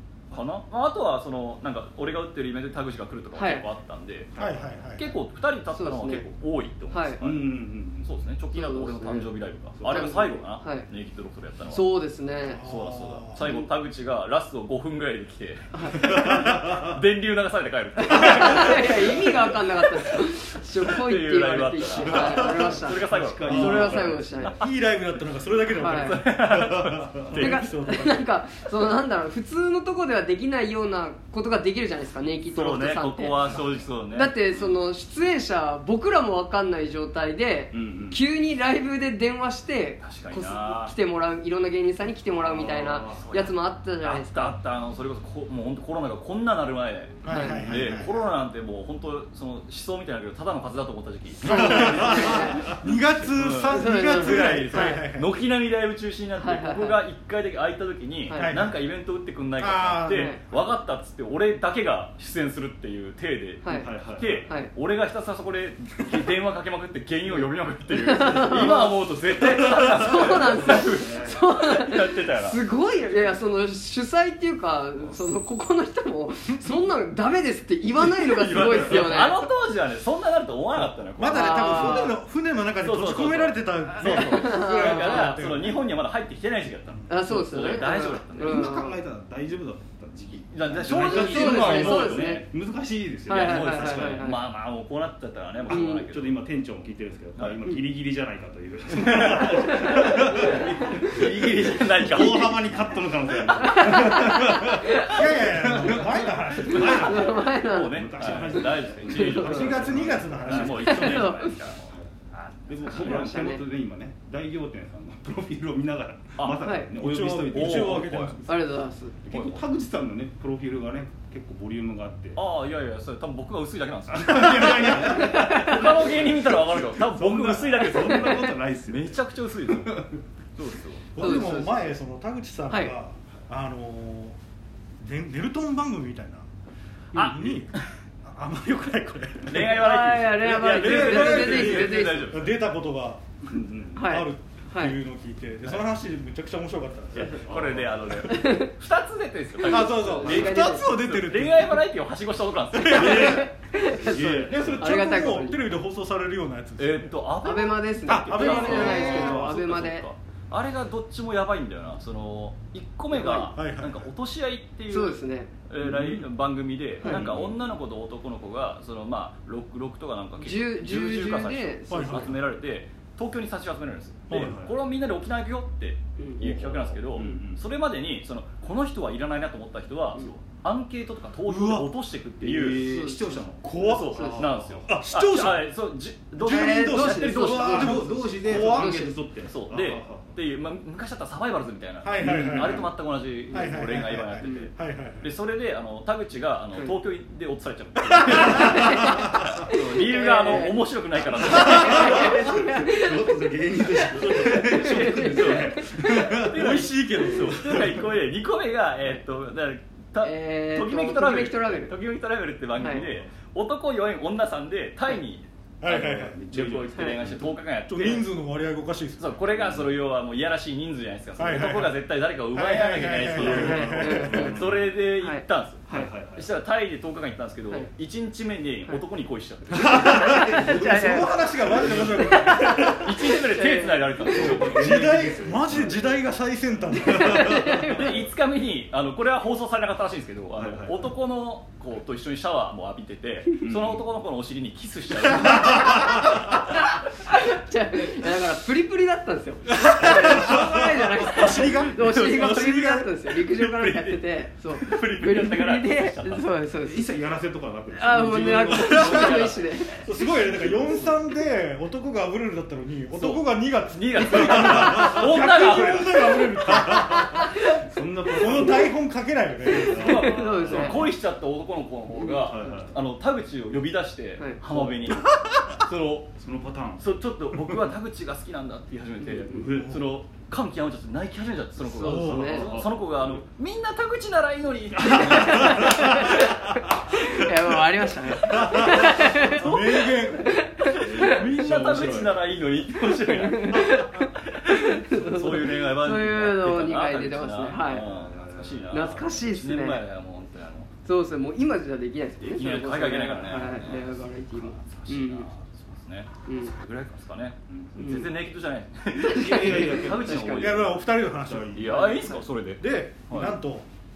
かな、まあ、あとはそのなんか俺が打ってるイベントで田口が来るとかもはい結構あったんで、はいはいはい結構2人立ったのはそうです結ね構多いと思うんですようんうんうはいんそうですね直近だと俺の誕生日ライブか、そうあれが最後かな、はいネイキッドロフトでやったのはそうですね そうだそうあだー最後田口がラスト5分ぐらいで来て 電流流されて帰るっていやいや意味が分かんなかったですしょぼいって言われて一瞬はいありました それが最後だった確かにそれは最後でしたねいいライブだったのがそれだけで分かります、ていうなんエピソーかドなんかそのなんだろう普通のとこではできないようなことができるじゃないですかネイキッドそロうフトねさんこって、こは正直そうねだってその出演者僕らも分かんない状態で、うんうん急にライブで電話して確かこにすな来てもらういろんな芸人さんに来てもらうみたいなあーそうややつもあったじゃないですあっかたあったあのそれこそこもう本当コロナがこんななる前で、はいはいはいはいコロナなんてもう本当その思想みたいなけどただの風邪だと思った時期2月3 2月ぐぐららいいでですすねね、軒並みライブ中止になって、はいはいはい僕が1回だけ空いた時に、はいなんかイベント打ってくんないかって言って、分かったっつって俺だけが出演するっていう体で、はいはいはい来て、はい俺がひたすらそこで電話かけまくって原因を読みまくるっていう今思うと絶対そうなんですよやってたよなすごいいやいやその主催っていうかそのここの人もそんなのダメですって言わないのがすごいですよね あの当時はねそんななると思わなかったのよまだねあー多分船の船の中で閉じ込められてたねそうそうだからうんその日本にはまだ入ってきてない時期だったのあそうですよね大丈夫だったねうん今考えたら大丈夫だった時期だから正直そうですね今思そうとですねね難しいですよいね、やそうですはいはい確かはいにはいまあまあもうこうなってたらねもうしょうがないちけょっどと今店長も聞いてるんですけど、はい今ギリギリじゃないかというギリギリじゃないか大幅にカットの可能性 があいやいやいや前の話前の話前なものうね昔のはい話大丈夫ですよ一年以上1月2月の話もう一緒ねそうるでも僕らの手元で今ね大仰天さんのプロフィールを見ながらあまさかはいね、お呼びしておいて一結応構開けてますありがとうございます田口さんのねプロフィールがね結構ボリュームがあってああいやいやそれ多分僕が薄いだけなんですよ他の芸人見たら分かるけど多分僕薄いだけですそよんなことないですよめちゃくちゃ薄いですよそうですよ僕でも前その田口さんが、はいあのねネルトン番組みたいなあにああんまりよくないこれ恋愛笑いあーいや恋愛バラエティいーや恋愛バラエティー全然いいです全然いいです大丈夫です出たことがうんうんはいあるっていうのを聞いて、でその話めちゃくちゃ面白かったんですよこれね、あのね、二つ出てるんですよ。あそうそう恋愛2つを出てるって恋愛バラエティをはしごした男なんですよ。すげえでそれありがたいちこゃとんにとテレビで放送されるようなやつえですーっと、アベマですねあアベマテレビじゃないですけねどアベマそでっかそっかあれがどっちもやばいんだよな。その一個目がはいはいはいなんか落とし合いっていう。そうですねえーライン番組で、はいなんか女の子と男の子がそのまあロックロックとかなんか十十十かさではいはい集められて東京に差し集められるんですよで、はいはいこれをみんなで沖縄行くよっていう企画なんですけど、うんうんそれまでにそのこの人はいらないなと思った人は、うんアンケートとか投票で落としていくっていうえー視聴者の怖っそうそうですなんですよあ視聴者あはいそうじ同士住民同士やってる同士うわー同同士で怖っアンケート取ってそうあでああっていう、まあ、昔だったらサバイバルズみたいな、はいはいはいあれと全く同じはいはいはい恋愛版やってて、はいはいはいでそれであの田口があのはい東京で落とされちゃ うっていうそう理由があの面白くないからちょっと芸人と美味しいけどそうが1個目で2個目がえーっとだからたえーっとときめきトラベルときめきトラベルときめきトラベルって番組で、はい男4円女3でタイに、はいはいはいあの旅行行って恋愛して10日間やっちて、ょっと人数の割合がおかしいですそうこれがその要はもういやらしい人数じゃないですか、そのはいはいはい男が絶対誰かを奪い合わなきゃいけないってはいはいいはういそれで行ったんですよ、はいはいはいそしたらタイで10日間行ったんですけど、はい一1日目に男に恋しちゃって、その話がマジで面白かっ一1日目で手つないで歩いたんですよた時代マジで時代が最先端だで5日目にあのこれは放送されなかったらしいんですけどあの、はいはい男の子と一緒にシャワーも浴びててその男の子のお尻にキスしちゃうじゃあいやだからプリプリだったんですよしょうがないじゃないですかお尻がお尻がプリプリだったんですよ陸上かなんかやっててそうプリプリだったからプリプリでそうですそうです一切やらせとかなくですあもうねあこっちの意思ですごいねなんか43で男がアブレルだったのに男が2がつ2がついた女が溢れる女がアブレルってそんなここの台本書けないよねそうですね恋しちゃった男の子の方が、はいはいあの田口を呼び出して、はい浜辺にそのそのパターンそちょっと僕は田口が好きなんだって言い始めて、うんその感極まっちゃって泣き始めちゃってその子がそうですねそその子があのみんな田口ならいいのにっていやもうありましたね名言みんな田口ならいいのにって面白いなそういう恋愛番そ組ういうのを二やっ回出てたなてますね田口なはいうん懐かしいな懐かしいっすね1年前だよもう本当にあのそうですねもう今じゃできないですねできない海外行けないからね、はいレねアバラエティも懐かしいな、そうですね、うんそれぐらいですかね、ん全然ネイキッドじゃない、いやいやいや田口の方がいやまあお二人の話はいいいやいいっすかそれでで、はいなんと